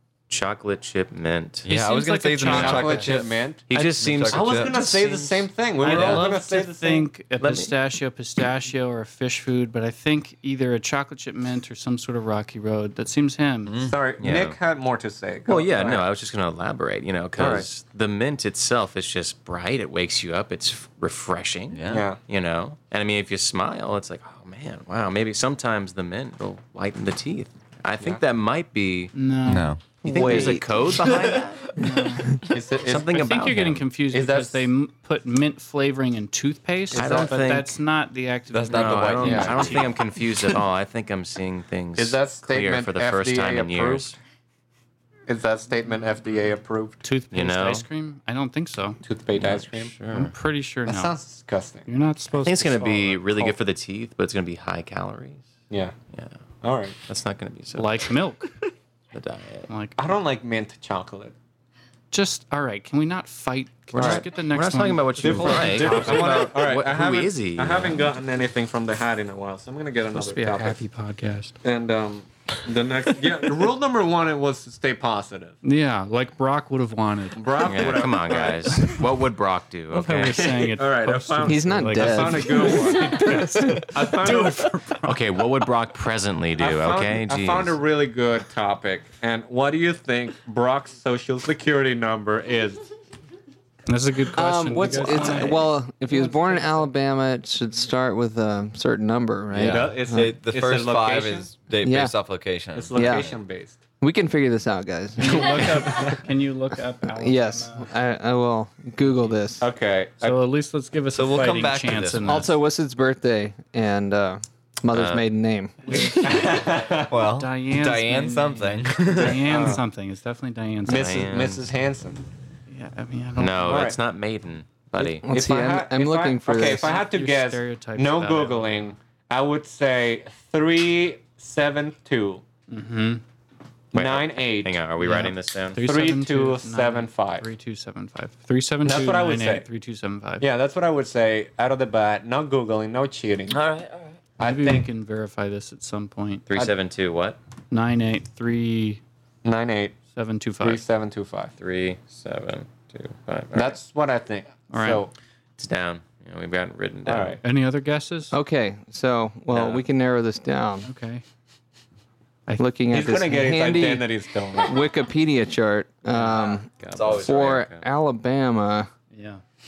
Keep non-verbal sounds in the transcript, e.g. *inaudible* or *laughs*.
chocolate chip mint. Yeah, I was seems gonna like say a he's a mint chocolate chocolate chip chip. mint. He I- just the seems. I was Chip gonna say the seems- same thing. We I were all gonna love say to the same. think a me- pistachio, pistachio, or a fish food, but I think either a chocolate chip mint or some sort of rocky road. That seems him. Sorry, Yeah. Nick had more to say. Go, Well, yeah, go no, ahead. I was just going to elaborate, you know, because the mint itself is just bright. It wakes you up. It's f- refreshing. Yeah. Yeah. You know, and I mean, if you smile, it's like, oh man, wow. Maybe sometimes the mint will whiten the teeth. I think that might be. No. No. You think there's a code behind that? Is it- is- Something I about think you're getting him. confused Is that because they m- put mint flavoring in toothpaste. I don't but think- that's not the active. That's not No, the I white don't, thing. I don't think I'm confused at all. I think I'm seeing things Is that clear statement for the first FDA time in years. is that statement FDA approved? toothpaste you know? ice cream. I don't think so. Toothpaste ice cream. Mm, I'm pretty sure That no. sounds disgusting. you're not I supposed. think it's to going to be swallow really good for the teeth, but it's going to be high calories. Yeah. Yeah, All right. that's not going to be it. so like milk. the diet. Like I don't like mint chocolate. just all right. Can we not fight? Can we just get the next We're not talking one? about what you like. We're *laughs* talking about all right, what, I who haven't- is he? I haven't gotten anything from the hat in a while, so I'm gonna get another Supposed to be a topic. happy podcast. And um, the next, yeah, rule number one it was to stay positive. Yeah, like Brock would have wanted. Brock, Yeah, whatever. come on, guys. *laughs* What would Brock do? Love how we're Okay. saying it. All right, I found- He's not like, dead. Found a good one. I found a- Okay, what would Brock presently do? I found- okay, I Jeez. found a really good topic. And what do you think Brock's social security number is? That's a good question. Um, what's You guys it's wanna- well, if he was born in Alabama, it should start with a certain number, right? Yeah. does- it's a- They- the it's a first five location? is they, Yeah. based off location. It's location based. We can figure this *laughs* out, guys. Can you *laughs* look up? Can you look up? Alabama? *laughs* yes, I, I will Google this. Okay. I- So at least let's give us a we'll come fighting back to chance this. in this. Also, what's its birthday and uh, mother's maiden name? well, Diane's Diane name. *laughs* something. Diane something. It's definitely Diane something. Mrs. Diane. Mrs. Hanson. Yeah, I mean, I don't no, All that's right. not Maiden, buddy. Let's see. I'm, ha- I'm if looking I- for okay, this. if I had to Your guess, stereotypes no about it. Googling, I would say 372 Wait, 98. Hang on, are we writing this down? Three, Three, seven, two, nine, seven, five. Three two seven five. Three seven That's two, what I would nine, eight, say. three, two, seven, five. Yeah, that's what I would say out of the bat. No Googling, no cheating. all right, all right. I Maybe we think can verify this at some point. Three seven two what? Nine eight three 983725. seven two five. Three seven two five. All right, That's what I think. All right. So, it's down. You know, we've gotten written all down. right. Any other guesses? Oh. Okay, so well, No. we can narrow this down. Okay. Looking He's at this going to get his handy identity stolen. Wikipedia chart um, God It's bless always for America. Alabama, Yeah.